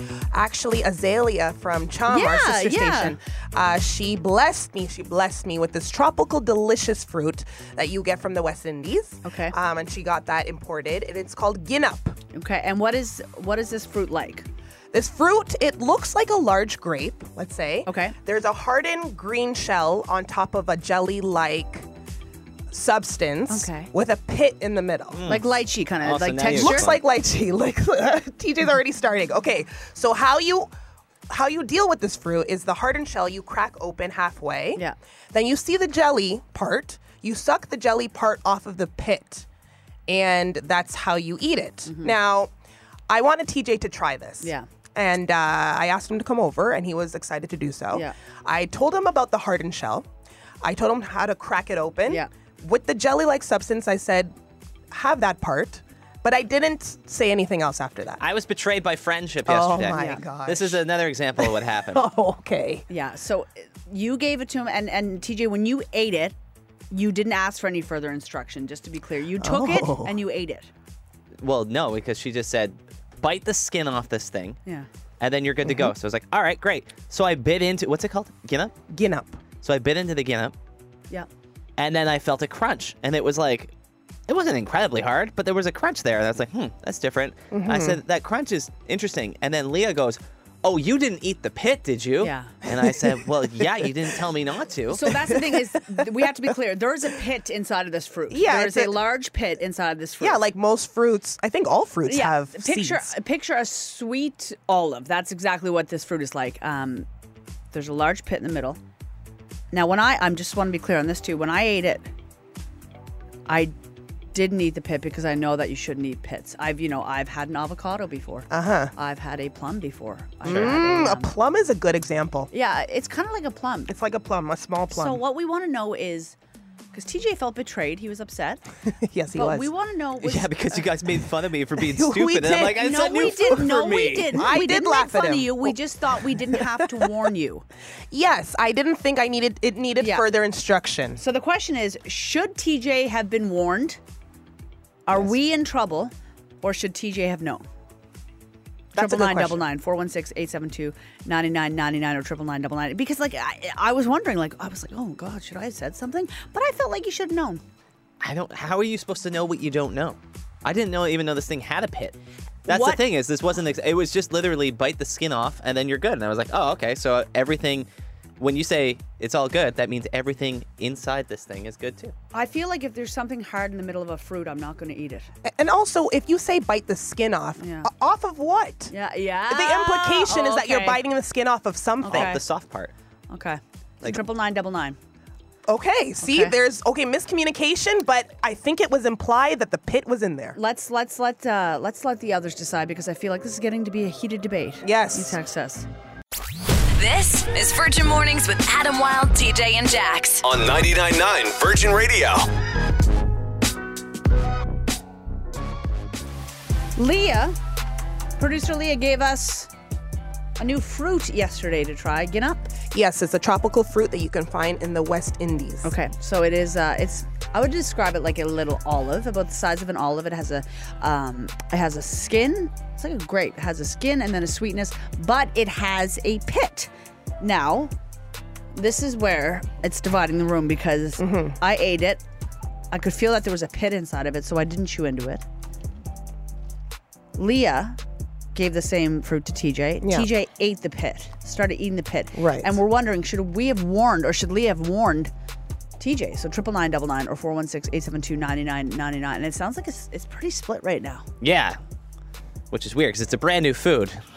actually Azalea from Chom, our Yeah, sister yeah. station. Uh, she blessed me. She blessed me with this tropical, delicious fruit that you get from the West Indies. Okay. Um, and she got that imported, and it's called Ginnup. Okay, and what is what is this fruit like? This fruit, it looks like a large grape, let's say. Okay. There's a hardened green shell on top of a jelly like substance Okay. with a pit in the middle. Like lychee kind of Also, like now you're texture. Looks like lychee. Like TJ's already starting. Okay, so how you how you deal with this fruit is the hardened shell you crack open halfway. Yeah. Then you see the jelly part. You suck the jelly part off of the pit, and that's how you eat it. Now, I wanted TJ to try this. Mm-hmm. Yeah. And uh, I asked him to come over, and he was excited to do so. Yeah. I told him about the hardened shell. I told him how to crack it open. Yeah. With the jelly-like substance, I said, "Have that part," but I didn't say anything else after that. I was betrayed by friendship Oh yesterday. my Yeah. gosh. This is another example of what happened. Oh, okay. yeah. So uh, you gave it to him, and and TJ, when you ate it, you didn't ask for any further instruction. Just to be clear, you took it and you ate it. Well, no, because she just said, bite the skin off this thing. Yeah. Mm-hmm. And then you're good to go. So I was like, all right, great. So I bit into what's it called? Ginnup? Ginnup. So I bit into the ginnup Yeah. and then I felt a crunch. And it was like it wasn't incredibly hard, but there was a crunch there. And I was like, hmm, that's different. I Mm-hmm. said, that crunch is interesting. And then Leah goes, Oh, you didn't eat the pit, did you? Yeah. And I said, Well, yeah, you didn't tell me not to. So that's the thing is, th- we have to be clear. There is a pit inside of this fruit. Yeah, There it's is a, a- large pit inside of this fruit. Yeah, like most fruits, I think all fruits have picture seeds. picture a sweet olive. That's exactly what this fruit is like. Um, there's a large pit in the middle. Now, when I I'm just want to be clear on this too. When I ate it, I didn't eat the pit because I know that you shouldn't eat pits. I've you know I've had an avocado before. Uh huh. Uh-huh. I've had a plum before. I've had a, A um, plum is a good example. yeah, it's kind of like a plum. It's like a plum, a small plum. So what we want to know is, because TJ felt betrayed, he was upset. yes, he but was. we want to know. Was, yeah, because you guys made fun of me for being We stupid. and I'm did. like, it's no, a new we fruit for didn't. No, me. we didn't. I we did didn't make laugh at fun of him. you. We just thought we didn't have to warn you. yes, I didn't think I needed it needed Yeah. further instruction. So the question is, should TJ have been warned? Are we in trouble, or should TJ have known? That's a Triple good nine double question. nine four one six eight seven two ninety nine ninety nine or triple nine double nine because like I, I was wondering like I was like oh god should I have said something but I felt like you should have known I don't. How are you supposed to know what you don't know? I didn't know even know this thing had a pit. That's the What- thing is this wasn't. Ex- it was just literally bite the skin off and then you're good. And I was like, oh okay. So everything, when you say it's all good, that means everything inside this thing is good too. I feel like if there's something hard in the middle of a fruit I'm not going to eat it And also, if you say bite the skin off, Yeah. o- off of what? yeah yeah The implication is that you're Okay. biting the skin off of something. Okay. The soft part. okay triple nine double nine Okay, see, Okay. there's okay miscommunication, but I think it was implied that the pit was in there. let's let's let uh, let's let the others decide because I feel like this is getting to be a heated debate Yes. you text us. This is Virgin Mornings with Adam Wilde, TJ, and Jax. On 99.9 Virgin Radio. Leah, producer Leah gave us a new fruit yesterday to try. Get up. Yes, it's a tropical fruit that you can find in the West Indies. Okay, so it is. Uh, it's. I would describe it like a little olive, about the size of an olive. It has a, um, it has a skin. It's like a grape. It has a skin and then a sweetness, but it has a pit. Now, this is where it's dividing the room because I ate it. I could feel that there was a pit inside of it, so I didn't chew into it. Leah gave the same fruit to TJ. Yeah. TJ ate the pit, started eating the pit. Right. And we're wondering should we have warned or should Leah have warned TJ? So triple nine double nine or 416-872-9999. And it sounds like it's it's pretty split right now. Yeah. Which is weird because it's a brand new food.